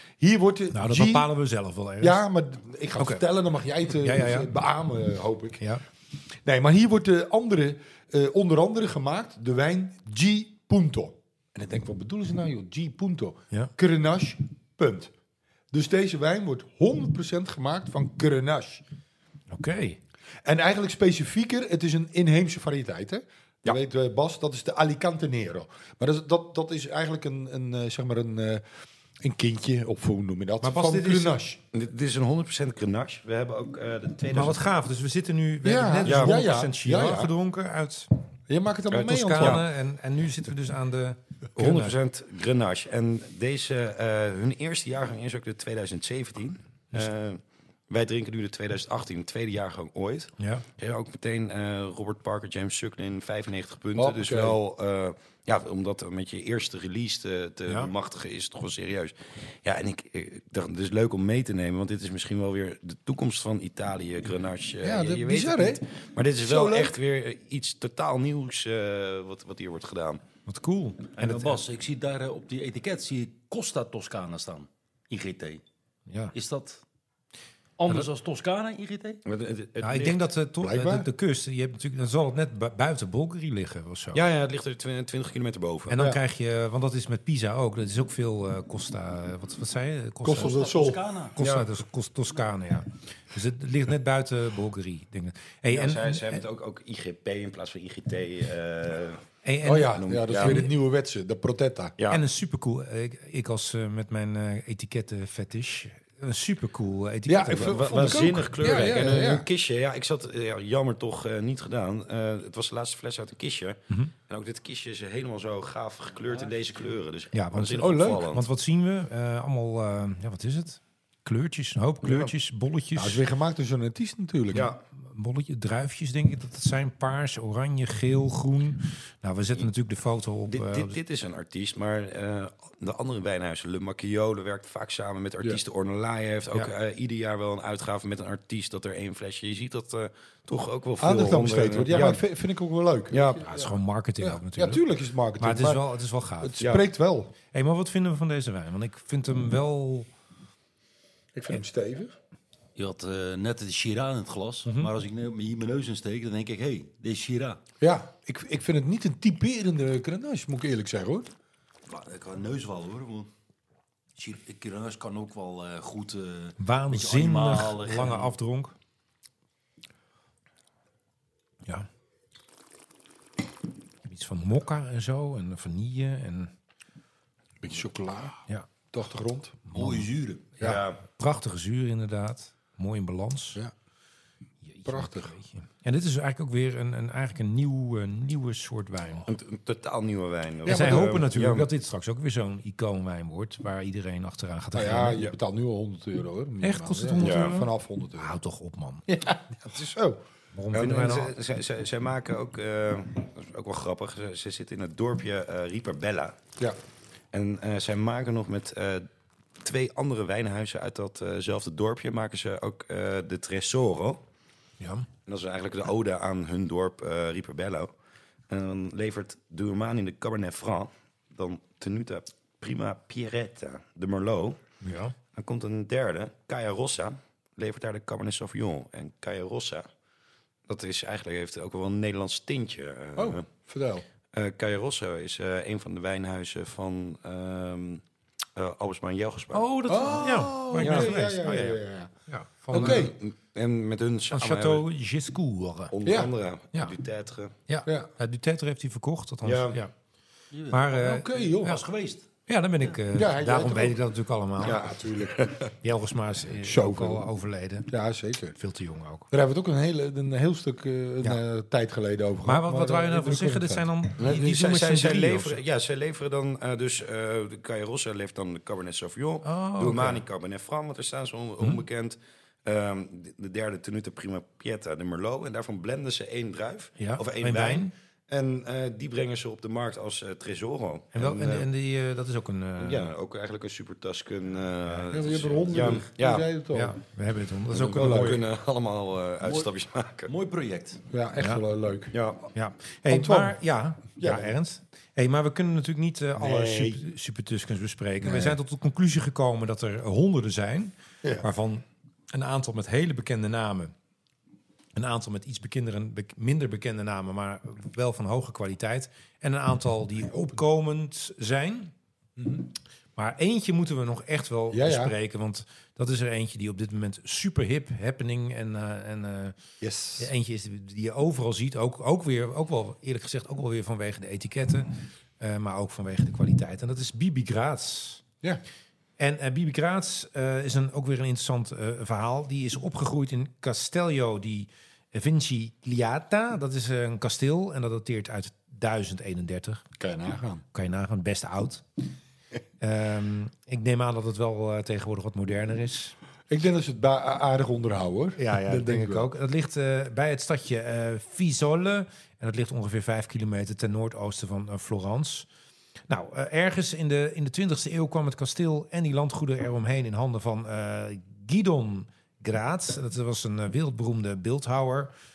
Hier wordt de Nou, dat G- bepalen we zelf wel ergens. Ja, maar d- ik ga het Oké. vertellen, dan mag jij het eh, Ja, ja, ja. beamen, eh, hoop ik. Ja. Nee, maar hier wordt de andere, eh, onder andere gemaakt de wijn G. Punto. En ik denk, wat bedoelen ze nou, joh? G. Punto. Ja. Grenache, punt. Dus deze wijn wordt 100% gemaakt van Grenache. Oké. En eigenlijk specifieker, het is een inheemse variëteit, hè? Dat weet eh, Bas, dat is de Alicante Nero. Maar dat is, dat, dat is eigenlijk een, een, eh, zeg maar een, eh, een kindje, of hoe noem je dat, Maar Bas, van dit is- Grenache. Dit, dit is een 100% Grenache. We hebben ook eh, de 2000... Maar wat gaaf. Dus we zitten nu... We Ja, hebben net ja, dus ja, 100% ja. Shiraz Ja, ja. gedronken uit, Je maakt het allemaal uit mee, Toscane. Antoine. En, en nu zitten we dus aan de... 100% Grenache. En deze, eh, hun eerste jaargang is ook de 2017. Dus- Eh, wij drinken nu de 2018, tweede jaargang ooit. Ja. Ja, ook meteen eh, Robert Parker, James Sucklin, 95 punten. Oh, Dus oké. wel, eh, ja, omdat met je eerste release te, te Ja. bemachtigen is het toch wel serieus. Ja, en ik, ik dacht, het is leuk om mee te nemen, want dit is misschien wel weer de toekomst van Italië, Grenache. eh, Ja, je, dat- je weet het bizar, hè? niet. Maar dit is Zo wel leuk. echt weer eh, iets totaal nieuws eh, wat, wat hier wordt gedaan. Wat cool. En dat Bas, ik zie daar eh, op die etiket zie ik Costa Toscana staan. IGT. Ja. Is dat anders dan Toscana IGT? Maar het- het- het Nou, ik ligt- denk dat de, to- de, Blijkbaar. de kust... Je hebt natuurlijk, dan zal het net bu- buiten Bulgari liggen of zo. Ja, ja, het ligt er 20 kilometer boven. En dan Ja. krijg je, eh, want dat is met Pisa ook, dat is ook veel eh, Costa, eh, wat, wat zei je? Costa del Sol. Toscana. Costa, dat is Cos- Toscane, ja. Dus het ligt net buiten Bulgarie. Denk ik. Hey, Ja, en, zij, zij hebben het ook, ook IGP in plaats van IGT. eh, En, en- oh ja, noem- ja, dat is ja. weer het nieuwe wetse, de protetta. Ja. En een supercool, eh, ik, ik als eh, met mijn eh etiketten fetish, een supercool eh, etiket. Ja, ik hebben. vind- Wa- vond ik Waanzinnig ook. kleurrijk. Ja, ja, En een, ja. een kistje, ja, ik zat, ja, jammer toch, eh, niet gedaan. Eh, het was de laatste fles uit een kistje. Mhm. En ook dit kistje is helemaal zo gaaf gekleurd in deze kleuren. Dus Ja, want, waanzinnig oh, leuk, opvallend. want wat zien we? Eh, allemaal, eh, ja, wat is het? Kleurtjes, een hoop kleurtjes, Nou, het bolletjes, is weer gemaakt door zo'n artiest natuurlijk. ja, bolletje, druifjes denk ik dat het zijn. Paars, oranje, geel, groen. Nou, we zetten natuurlijk de foto op. eh, dit, op dit, de- dit is een artiest, maar eh, de andere wijnhuizen, Le Macchiole, werkt vaak samen met artiesten. Ornelaaien heeft Ja. ook eh, ieder jaar wel een uitgave met een artiest dat er één flesje. Je ziet dat eh, toch ook wel veel Aandacht aan onder- besteed wordt. Ja, ja, maar vind, vind ik ook wel leuk. ja, ja, het is gewoon marketing ja, ook natuurlijk. ja, tuurlijk is het marketing. Maar het is wel, het is wel gaaf. het ja. spreekt wel. hey, maar wat vinden we van deze wijn? Want ik vind hem wel... Ik vind hem stevig. Je had eh, net de Shiraz in het glas, Mhm. maar als ik nu hier mijn neus in steek, dan denk ik, hé, hey, dit is Shiraz. Ja, ik, ik vind het niet een typerende grenache, moet ik eerlijk zeggen hoor. Maar ik kan neus wel hoor. want Shir- Shiraz kan ook wel eh, goed... eh, beetje Waanzinnig animalig eh, lange en- afdronk. Ja. Iets van mokka en zo. En vanille. En Beetje chocola, ja, de achtergrond. Mooie zuren. ja. prachtige zuur inderdaad. Mooi in balans. Ja. Jeetje, Prachtig. jeetje. En dit is eigenlijk ook weer een, een, eigenlijk een nieuw, eh, nieuwe soort wijn. Een, een totaal nieuwe wijn. en Ja, zij maar, eh, hopen natuurlijk ja, dat dit straks ook weer zo'n icoonwijn wordt. Waar iedereen achteraan gaat Nou rennen. ja, je betaalt nu al 100 euro hoor. Minimaal. Kost het Ja, 100 ja, euro? Vanaf 100 euro. Hou toch op man. Het is zo. Waarom Ja, vinden wij en nou... ze- ze- ze- Zij maken ook, eh, dat is ook wel grappig, ze, ze zitten in het dorpje eh, Ripperbella. Ja. En eh, zij maken nog met eh, twee andere wijnhuizen uit datzelfde dorpje, maken ze ook eh, de Tresoro. Ja. En dat is eigenlijk de ode aan hun dorp eh Ripperbello. En dan levert Duurman in de Cabernet Franc dan Tenuta Prima Pierretta de Merlot. ja. Dan komt een derde, Caia Rossa, levert daar de Cabernet Sauvignon. En Caia Rossa, dat is eigenlijk, heeft ook wel een Nederlands tintje. eh. Oh, vertel. Eh, Caia Rosso is eh, een van de wijnhuizen van ehm eh Albersma en Jelgersma. Oh, dat... ja, waar ik ben geweest. ja, Oh, ja. ja, ja, ja. Ja, van, Oké. eh, En met hun van samen hebben Chateau Giscourt. we onder Ja. andere Ja. Dutertre. Ja. Ja. ja. Dutetre heeft hij verkocht. Althans, ja. Ja. Maar eh, Oké joh. was geweest. ja, dan ben ik. eh, Ja, hij weet daarom het weet ook. ik dat natuurlijk allemaal. Ja, natuurlijk. Jelgersma is eh, Zo ook al veel. overleden. Ja, zeker. Veel te jong ook. Daar hebben we het ook een, hele, een heel stuk eh, een, Ja. eh, tijd geleden over Maar gehad. wat, wat wou je eh, nou van zeggen? Dit zijn dan. Die, die Zij, zijn, zij, zij, leveren, ja, zij leveren dan eh, dus, eh de Caia Rossa levert dan de Cabernet Sauvignon. Oh, Hm? de Romani Cabernet Franc, want daar staan ze on- onbekend. Ehm, de, de derde Tenuta Prima Pieta, de Merlot. En daarvan blenden ze één druif, Ja, of één één wijn. wijn. En eh, die brengen ze op de markt als eh, Tresoro. En, wel, en, eh, en die, eh, dat is ook een. eh, ja. ja, ook eigenlijk een super Tuscan. eh, Ja, het we is- hebben honderden. Ja, Je ja, zei het al. Ja, we hebben het om. Dat is ook een we mooi. kunnen allemaal eh, uitstapjes maken. Mooi project. echt Ja. wel eh, leuk. Ja, Ja, hey, Antoine. maar ja, ja, Ja. Ernst. Hey, maar we kunnen natuurlijk niet eh, alle Nee. super, supertuskens bespreken. We zijn tot de conclusie gekomen dat er honderden zijn, Ja. waarvan een aantal met hele bekende namen, een aantal met iets bekendere, bek- minder bekende namen, maar wel van hoge kwaliteit, en een aantal die opkomend zijn. Maar eentje moeten we nog echt wel Mhm. Ja, ja. bespreken, want dat is er eentje die op dit moment super hip, happening en, eh, en eh, Yes. ja, eentje is die die je overal ziet, ook, ook weer, ook wel eerlijk gezegd, ook wel weer vanwege de etiketten, eh, maar ook vanwege de kwaliteit. En dat is Bibi Graats. Ja. En eh, Bibi Graats eh, is een, ook weer een interessant eh, verhaal. Die is opgegroeid in Castello di Vincigliata. Dat is eh, een kasteel en dat dateert uit 1031. Kan je nagaan. Kan je nagaan, best oud. Ehm, ik neem aan dat het wel eh, tegenwoordig wat moderner is. Ik denk dat ze het ba- a- aardig onderhouden hoor. Ja, ja dat, denk, ik wel. ook. Dat ligt eh, bij het stadje eh Fiesole. En dat ligt ongeveer vijf kilometer ten noordoosten van eh, Florence. Nou, eh, ergens in de, in de 20e eeuw kwam het kasteel en die landgoeden eromheen in handen van eh Guidon Graats. Dat was een eh, wereldberoemde beeldhouwer